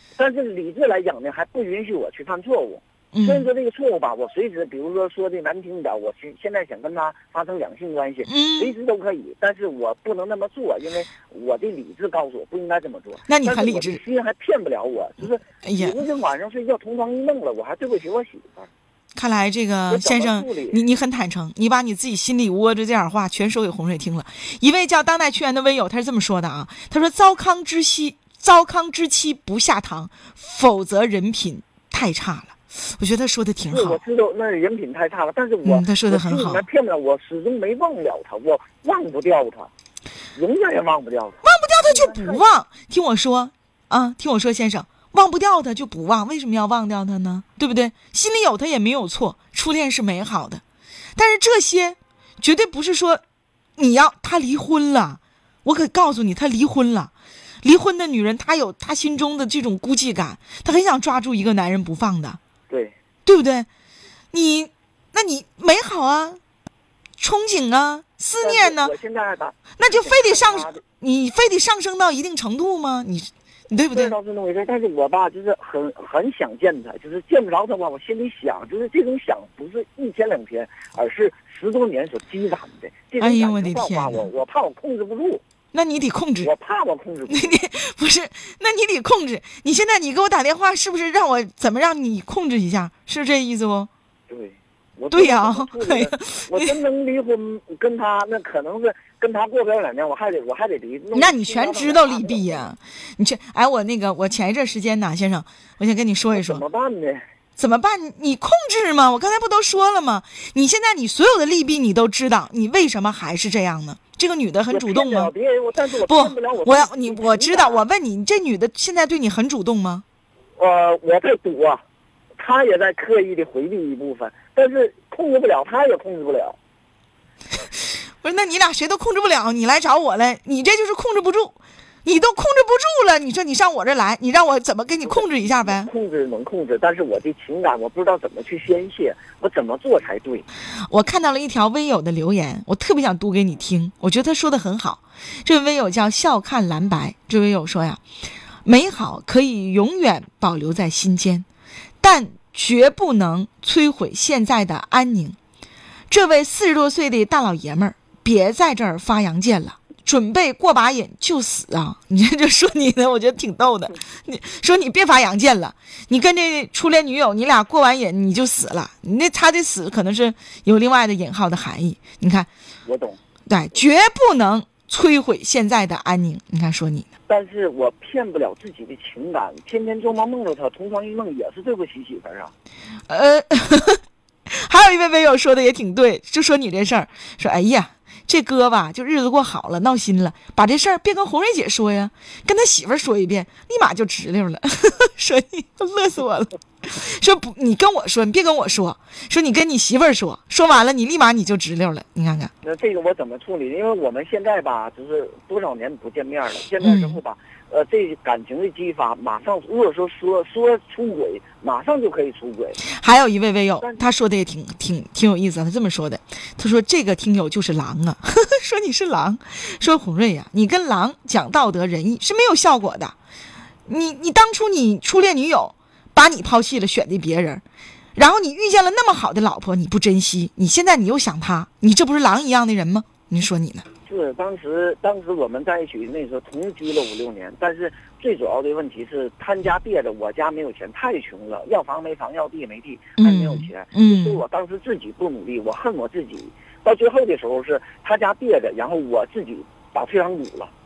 但是理智来讲呢，还不允许我去犯错误。虽然嗯说这个错误吧，我随时，比如说说的难听一点，我现现在想跟他发生两性关系，随嗯，时都可以，但是我不能那么做，因为我的理智告诉我不应该这么做。那你但是很理我的智心还骗不了我，就是哎呀你昨天晚上睡觉同床异梦了，我还对不起我媳妇儿。看来这个我怎先么生处理，你你很坦诚，你把你自己心里窝着这点话全说给洪水听了。一位叫当代屈原的微友，他是这么说的啊，他说：“糟糠之妻，糟糠之妻不下堂，否则人品太差了。”我觉得他说的挺是，我好，知道那人品太差了，但是我、嗯他说得很好我心里面骗不了我，始终没忘了他，我忘不掉他，永远也忘不掉他。那就不忘。听我说啊，听我说，先生。忘不掉他就不忘，为什么要忘掉他呢？对不对？心里有他也没有错，初恋是美好的，但是这些绝对不是说你要他离婚了，我可告诉你，他离婚了。离婚的女人，她有她心中的这种孤寂感，她很想抓住一个男人不放的，对，对不对？你，那你美好啊，憧憬啊，思念呢、但是我现在吧，那就非得上想他，你非得上升到一定程度吗？你，你对不不对知？道是那么回事，但是我吧，就是很很想见他，就是见不着他吧，我心里想，就是这种想不是一天两天，而是十多年所积攒的。这种哎呦感我的情爆发天哪我我怕我控制不住，那你得控制我，怕我控制不住。不是？那你得控制。你现在你给我打电话，是不是让我怎么让你控制一下？是这意思不？对，我对呀、我哎呀我真能离婚，跟他那可能是跟他过不了两年，我还得我还得离。那你全知道利弊呀、你这哎，我那个我前一阵时间呐，先生，我想跟你说一怎说，么办呢？怎么办？你控制吗？我刚才不都说了吗？你现在你所有的利弊你都知道，你为什么还是这样呢？这个女的很我主动骗不了吗？别人，我但是我不骗不了，我我要自己你，的我情知道。感啊我问你，你这女的现在对你很主动吗？呃，我在赌啊，他也在刻意的回避一部分，但是控制不了，他也控制不了。不是，那你俩谁都控制不了，你来找我来，你这就是控制不住，你都控制不住了。你说你上我这儿来，你让我怎么给你控制一下呗？控制能控制，但是我这情感我不知道怎么去宣泄，我怎么做才对？我看到了一条微友的留言，我特别想读给你听，我觉得他说的很好。这位微友叫笑看蓝白，这位友说呀，美好可以永远保留在心间，但绝不能摧毁现在的安宁。这位四十多岁的大老爷们儿，别在这儿发洋剑了。准备过把瘾就死啊！ 你这就说你呢，我觉得挺逗的。你说你别发洋剑了，你跟这初恋女友，你俩过完瘾你就死了，你那他的死可能是有另外的引号的含义。你看，我懂，对，绝不能摧毁现在的安宁。你看，说你呢？但是我骗不了自己的情感，天天做梦梦着他，同床异梦也是对不起媳妇儿啊。呃， 还有一位微友说的也挺对，就说你这事儿，说哎呀，这哥吧，就日子过好了，闹心了，把这事儿别跟红瑞姐说呀，跟他媳妇儿说一遍，立马就直溜了。 说你乐死我了。说不，你跟我说，你别跟我说，说你跟你媳妇儿说，说完了你立马你就直溜了。你看看，那这个我怎么处理？因为我们现在吧，就是多少年不见面了，见面之后吧，呃，这感情的激发，马上如果说说说出轨，马上就可以出轨。还有一位微友但，他说的也挺挺挺有意思啊，他这么说的，他说这个听友就是狼啊， 说你是狼，说红瑞呀、你跟狼讲道德仁义是没有效果的，你你当初你初恋女友把你抛弃了，选的别人。然后你遇见了那么好的老婆，你不珍惜，你现在你又想她，你这不是狼一样的人吗？你说你呢？是当时当时我们在一起那时候同居了五六年，但是最主要的问题是他家憋着，我家没有钱，太穷了，要房没房，要地没地，还没有钱。嗯所以我当时自己不努力，我恨我自己。到最后的时候是他家憋着，然后我自己打退堂鼓了，